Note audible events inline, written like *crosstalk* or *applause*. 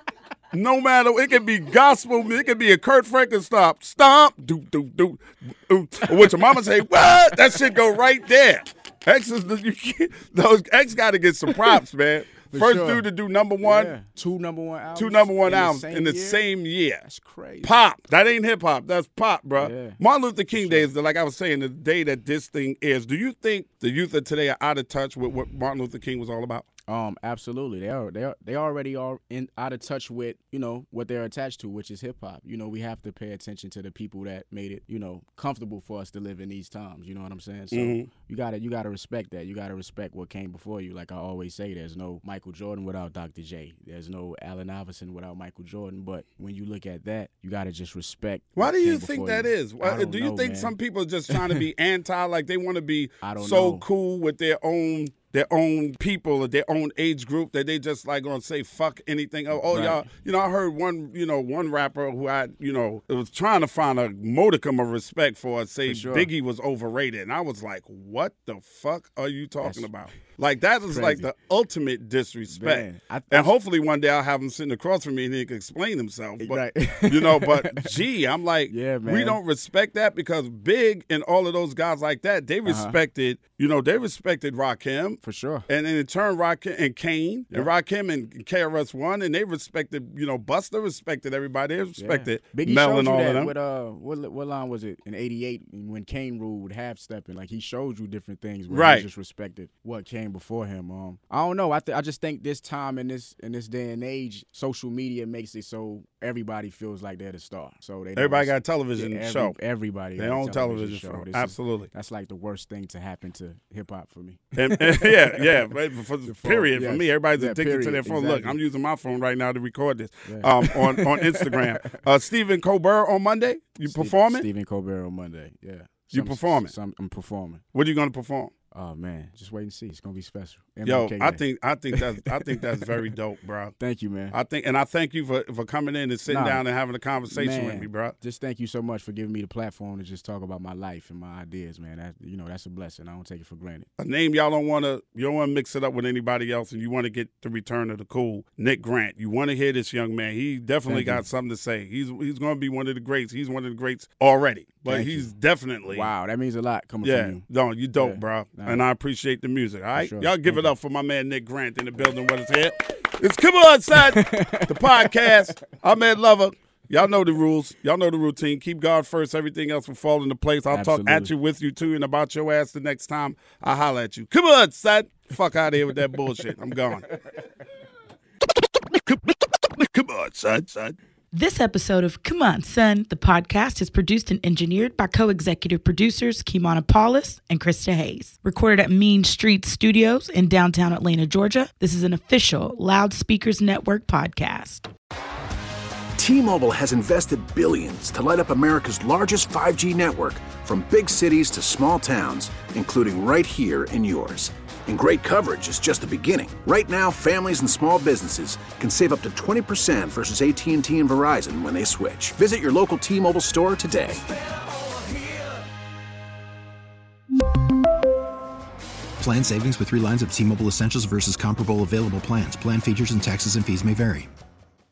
No matter, it could be gospel, it could be a Kurt Franken stomp, stomp, do do do, do. What your mama say? What? That shit go right there. X is the, *laughs* you can't, those X got to get some props, man. For First sure. dude to do number one, Yeah. Two number one albums. two number one in the albums same in the year? same year. That's crazy. Pop. That ain't hip hop. That's pop, bro. Yeah. Martin Luther King Day is the, like I was saying, the day that this thing is. Do you think the youth of today are out of touch with what Martin Luther King was all about? Um, absolutely. They are they are, they already are in out of touch with you know what they're attached to, which is hip hop. You know, we have to pay attention to the people that made it you know comfortable for us to live in these times. You know what I'm saying? So Mm-hmm. you gotta you gotta respect that. You gotta respect what came before you. Like I always say, there's no Michael Jordan without Dr. J. There's no Allen Iverson without Michael Jordan. But when you look at that, you gotta just respect. Why what do you came think before that is? I Why, don't do you know, think man. some people are just trying to be *laughs* anti, like they want to be I don't so know. cool with their own their own people or their own age group that they just like gonna say fuck anything. Oh, oh Right. y'all, you know, I heard one, you know, one rapper who I, you know, was trying to find a modicum of respect for us, say sure. Biggie was overrated, and I was like, what the fuck are you talking about? Like that is like crazy. the ultimate disrespect. Man, I- and hopefully one day I'll have him sitting across from me and he can explain himself. But Right. you know, *laughs* but gee, I'm like, Yeah, we man. don't respect that because Big and all of those guys like that, they respected, you know, they respected Rakim. Uh-huh. For sure. And in turn, Rakim and Kane and Rakim and KRS One, and they respected, you know, Buster respected everybody. They respected Biggie Mel showed and you all that of them. with uh, what what line was it in '88 when Kane ruled half stepping? Like he showed you different things where Right. he just respected what came before him. Um, I don't know. I th- I just think this time in this in this day and age, social media makes it so everybody feels like they're the star. So they don't Everybody got a res- television yeah, every- show. Everybody Their got a own television show. This is- Absolutely. that's like the worst thing to happen to hip hop *laughs* for me. And- and- yeah, yeah. but For, phone, period for yes. me, everybody's Yeah, addicted to period, their phone. Look, exactly. I'm using my phone right now to record this Yeah. um, on on *laughs* Instagram. Uh, Stephen Colbert on Monday, you Ste- performing? Stephen Colbert on Monday. Yeah, You performing? Some, I'm performing. What are you going to perform? Oh man, just wait and see. It's gonna be special. Yo, MLK I Day. think I think that's I think that's *laughs* very dope, bro. Thank you, man. I think and I thank you for, for coming in and sitting Nah, down and having a conversation with Man, me, bro. Just thank you so much for giving me the platform to just talk about my life and my ideas, man. That you know, that's a blessing. I don't take it for granted. A name y'all don't want to you don't want to mix it up with anybody else, and you want to get the return of the cool Nick Grant. You want to hear this young man. He definitely got Thank you. something to say. He's he's going to be one of the greats. He's one of the greats already, but Thank he's you. definitely Wow, that means a lot coming Yeah, from you. no, you dope, Yeah, bro, nah. and I appreciate the music. All right, sure. y'all give Thank it up for my man Nick Grant in the building with his head. It's come on, son. *laughs* the podcast. I'm Ed Lover. Y'all know the rules. Y'all know the routine. Keep God first. Everything else will fall into place. I'll talk at Absolutely. you, with you too, and about your ass the next time I holler at you. Come on, son. Fuck out of here with that bullshit. I'm *laughs* gone. Come on, son, son. This episode of Come On Son, the podcast, is produced and engineered by co executive producers Kimana Paulus and Krista Hayes. Recorded at Mean Street Studios in downtown Atlanta, Georgia, this is an official Loudspeakers Network podcast. T-Mobile has invested billions to light up America's largest 5G network from big cities to small towns, including right here in yours. And great coverage is just the beginning. Right now, families and small businesses can save up to 20% versus AT&T and Verizon when they switch. Visit your local T-Mobile store today. Plan savings with three lines of T Mobile Essentials versus comparable available plans. Plan features and taxes and fees may vary.